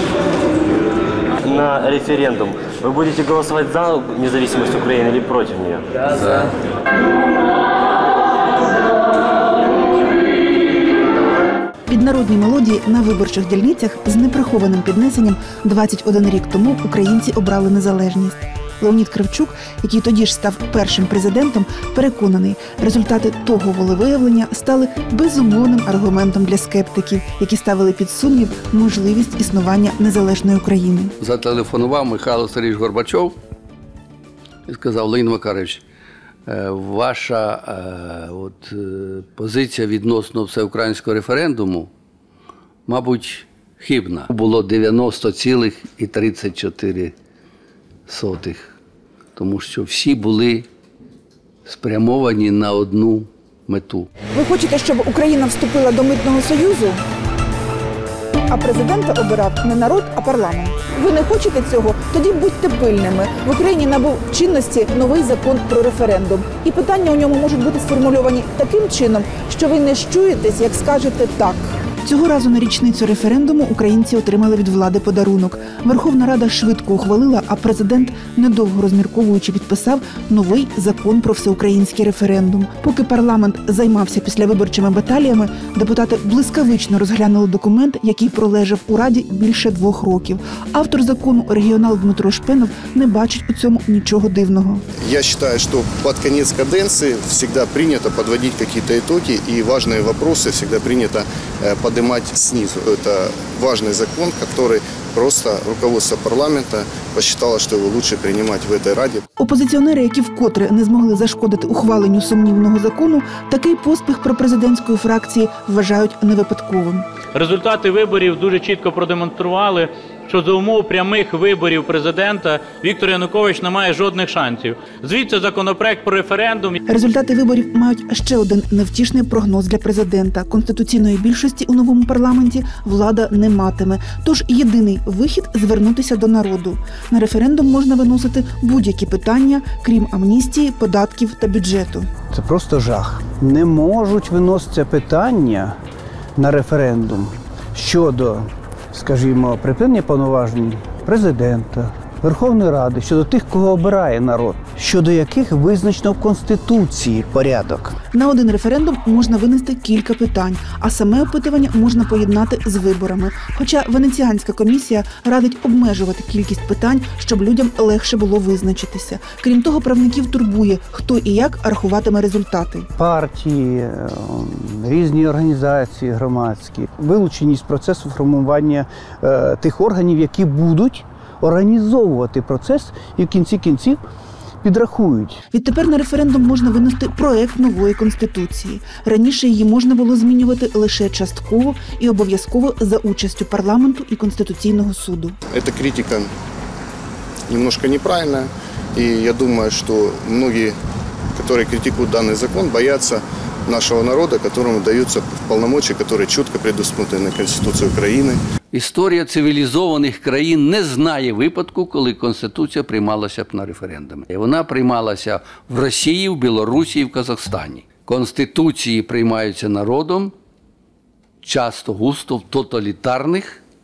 на референдум, вы будете голосовать за независимость Украины или против нее? Під народні мелодії на виборчих дільницях з неприхованим піднесенням 21 рік тому українці обрали незалежність. Леонід Кравчук, який тоді ж став першим президентом, переконаний, результати того волевиявлення стали безумовним аргументом для скептиків, які ставили під сумнів можливість існування незалежної України. Зателефонував Михайло Сергійович Горбачов і сказав: Леонід Макарович, е, ваша е, от, е, позиція відносно всеукраїнського референдуму, мабуть, хибна. Було 90,34, тому що всі були спрямовані на одну мету. Ви хочете, щоб Україна вступила до митного союзу? А президента обирав не народ, а парламент. Ви не хочете цього? Тоді будьте пильними. В Україні набув чинності новий закон про референдум, і питання у ньому можуть бути сформульовані таким чином, що ви не щуєтесь, як скажете так. Цього разу на річницю референдуму українці отримали від влади подарунок. Верховна Рада швидко ухвалила, а президент, недовго розмірковуючи, підписав новий закон про всеукраїнський референдум. Поки парламент займався після виборчими баталіями, депутати блискавично розглянули документ, який пролежав у раді більше двох років. Автор закону регіонал Дмитро Шпенов не бачить у цьому нічого дивного. Я вважаю, що під кінець каденції завжди прийнято підводити якісь ітоки і важливі питання завжди прийнято э, підводити поднимать снизу. Это важный закон, который просто руководство парламента посчитало, що його лучше приймати в этой раді. Опозиціонери, які вкотре не змогли зашкодити ухваленню сумнівного закону, такий поспіх про президентської фракції вважають невипадковим. Результати виборів дуже чітко продемонстрували що за умов прямих виборів президента Віктор Янукович не має жодних шансів. Звідси законопроект про референдум. Результати виборів мають ще один невтішний прогноз для президента. Конституційної більшості у новому парламенті влада не матиме. Тож єдиний вихід звернутися до народу. На референдум можна виносити будь-які питання, крім амністії, податків та бюджету. Це просто жах. Не можуть виноситися питання на референдум щодо, скажімо, припинення повноважень президента, Верховної Ради, щодо тих, кого обирає народ, щодо яких визначено в Конституції порядок. На один референдум можна винести кілька питань, а саме опитування можна поєднати з виборами. Хоча Венеціанська комісія радить обмежувати кількість питань, щоб людям легше було визначитися. Крім того, правників турбує, хто і як рахуватиме результати. Партії, е, різні організації громадські вилучені з процесу формування е, тих органів, які будуть організовувати процес і в кінці кінців. Підрахують відтепер на референдум можна винести проект нової конституції. Раніше її можна було змінювати лише частково і обов'язково за участю парламенту і конституційного суду. Ця критика немножко неправильна, і я думаю, що многі які критикують даний закон, бояться нашего народа, которому даются полномочия, которые четко предусмотрены Конституцією України. Історія цивілізованих країн не знає випадку, коли Конституція приймалася б на референдумі. Вона приймалася в Росії, в Білорусі, в Казахстані. Конституції приймаються народом, часто густо в тоталітарних